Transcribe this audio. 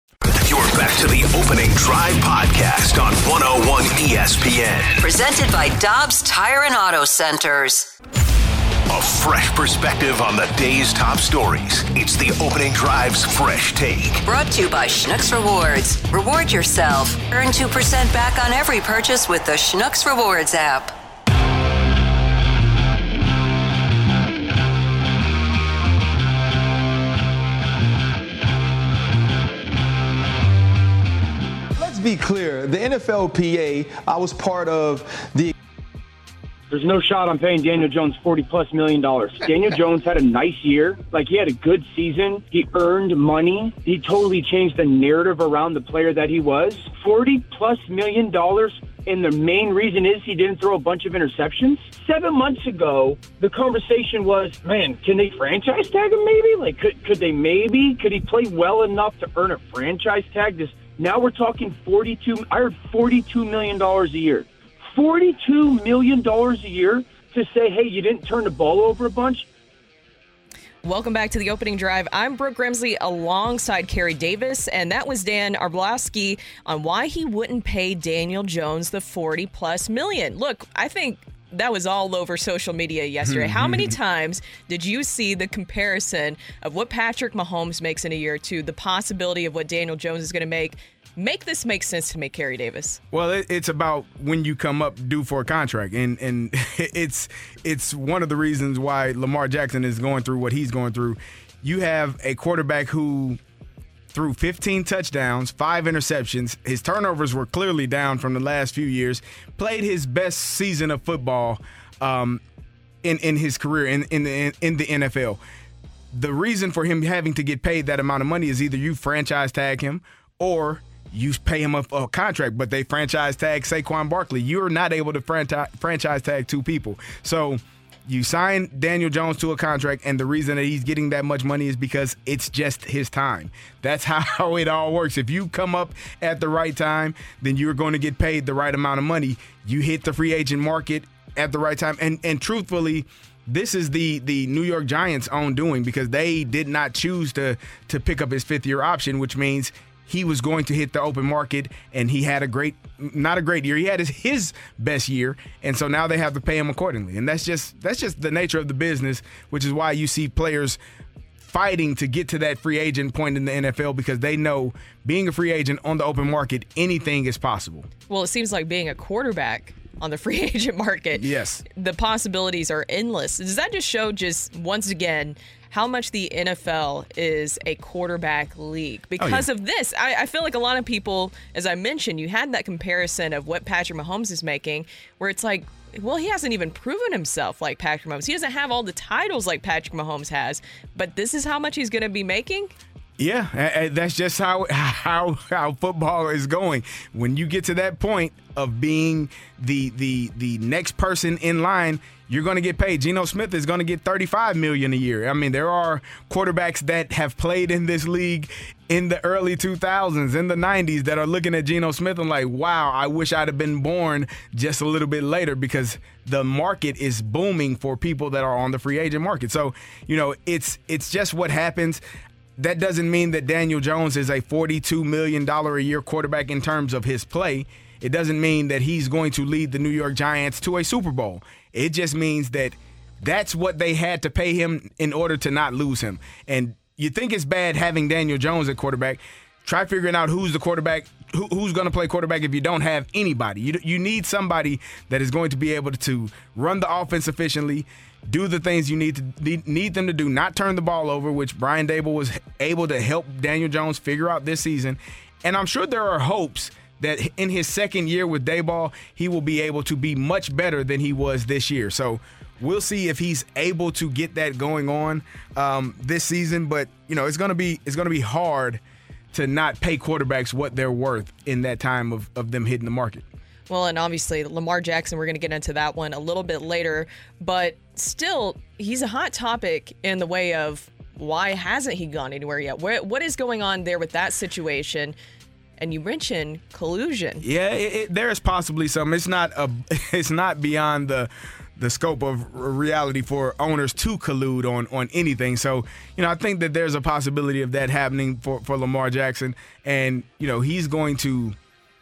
You're back to the opening drive podcast on 101 ESPN. Presented by Dobbs Tire and Auto Centers. A fresh perspective on the day's top stories. It's the opening drive's fresh take. Brought to you by Schnucks Rewards. Reward yourself. Earn 2% back on every purchase with the Schnucks Rewards app. Be clear. The NFLPA, I was part of the. There's no shot on paying Daniel Jones 40 plus million dollars. Daniel Jones had a nice year. Like he had a good season. He earned money. He totally changed the narrative around the player that he was. 40 plus million dollars. And the main reason is he didn't throw a bunch of interceptions. Seven months ago, the conversation was, man, can they franchise tag him maybe? Like, could, could they maybe? Could he play well enough to earn a franchise tag? This, now we're talking 42, I heard $42 million a year. $42 million a year to say, hey, you didn't turn the ball over a bunch? Welcome back to the opening drive. I'm Brooke Grimsley alongside Kerry Davis, and that was Dan Orlovsky on why he wouldn't pay Daniel Jones the 40 plus million. Look, I think that was all over social media yesterday. How many hmm. times did you see the comparison of what Patrick Mahomes makes in a year to the possibility of what Daniel Jones is going to make? Make this make sense to me, Kerry Davis. Well, it, it's about when you come up due for a contract, and and it's it's one of the reasons why Lamar Jackson is going through what he's going through. You have a quarterback who threw 15 touchdowns, five interceptions. His turnovers were clearly down from the last few years. Played his best season of football um, in in his career in in the in the NFL. The reason for him having to get paid that amount of money is either you franchise tag him or you pay him a, a contract, but they franchise tag Saquon Barkley. You're not able to franchise, franchise tag two people. So you sign Daniel Jones to a contract, and the reason that he's getting that much money is because it's just his time. That's how it all works. If you come up at the right time, then you're going to get paid the right amount of money. You hit the free agent market at the right time, and and truthfully. This is the the New York Giants' own doing because they did not choose to to pick up his fifth year option, which means he was going to hit the open market and he had a great not a great year he had his, his best year and so now they have to pay him accordingly and that's just that's just the nature of the business which is why you see players fighting to get to that free agent point in the NFL because they know being a free agent on the open market anything is possible Well, it seems like being a quarterback on the free agent market. Yes. The possibilities are endless. Does that just show just once again how much the NFL is a quarterback league? Oh, because of this, I, I feel like a lot of people, as I mentioned, you had that comparison of what Patrick Mahomes is making, where it's like, well, he hasn't even proven himself like Patrick Mahomes. He doesn't have all the titles like Patrick Mahomes has, but this is how much he's going to be making. Yeah, that's just how how how football is going. When you get to that point of being the the the next person in line, you're going to get paid. Geno Smith is going to get 35 million a year. I mean, there are quarterbacks that have played in this league in the early 2000s, in the 90s that are looking at Geno Smith and like, "Wow, I wish I'd have been born just a little bit later because the market is booming for people that are on the free agent market." So, you know, it's it's just what happens that doesn't mean that Daniel Jones is a $42 million a year quarterback in terms of his play. It doesn't mean that he's going to lead the New York Giants to a Super Bowl. It just means that that's what they had to pay him in order to not lose him. And you think it's bad having Daniel Jones at quarterback. Try figuring out who's the quarterback, who, who's going to play quarterback if you don't have anybody. You, you need somebody that is going to be able to run the offense efficiently, do the things you need to need, them to do, not turn the ball over, which Brian Daboll was able to help Daniel Jones figure out this season. And I'm sure there are hopes that in his second year with Daboll, he will be able to be much better than he was this year. So we'll see if he's able to get that going on um, this season. But you know, it's gonna be it's gonna be hard to not pay quarterbacks what they're worth in that time of, of them hitting the market. Well, and obviously Lamar Jackson, we're going to get into that one a little bit later, but still, he's a hot topic in the way of why hasn't he gone anywhere yet? What is going on there with that situation? And you mentioned collusion. Yeah, it, it, there is possibly some. It's not a. It's not beyond the the scope of reality for owners to collude on on anything. So you know, I think that there's a possibility of that happening for for Lamar Jackson, and you know, he's going to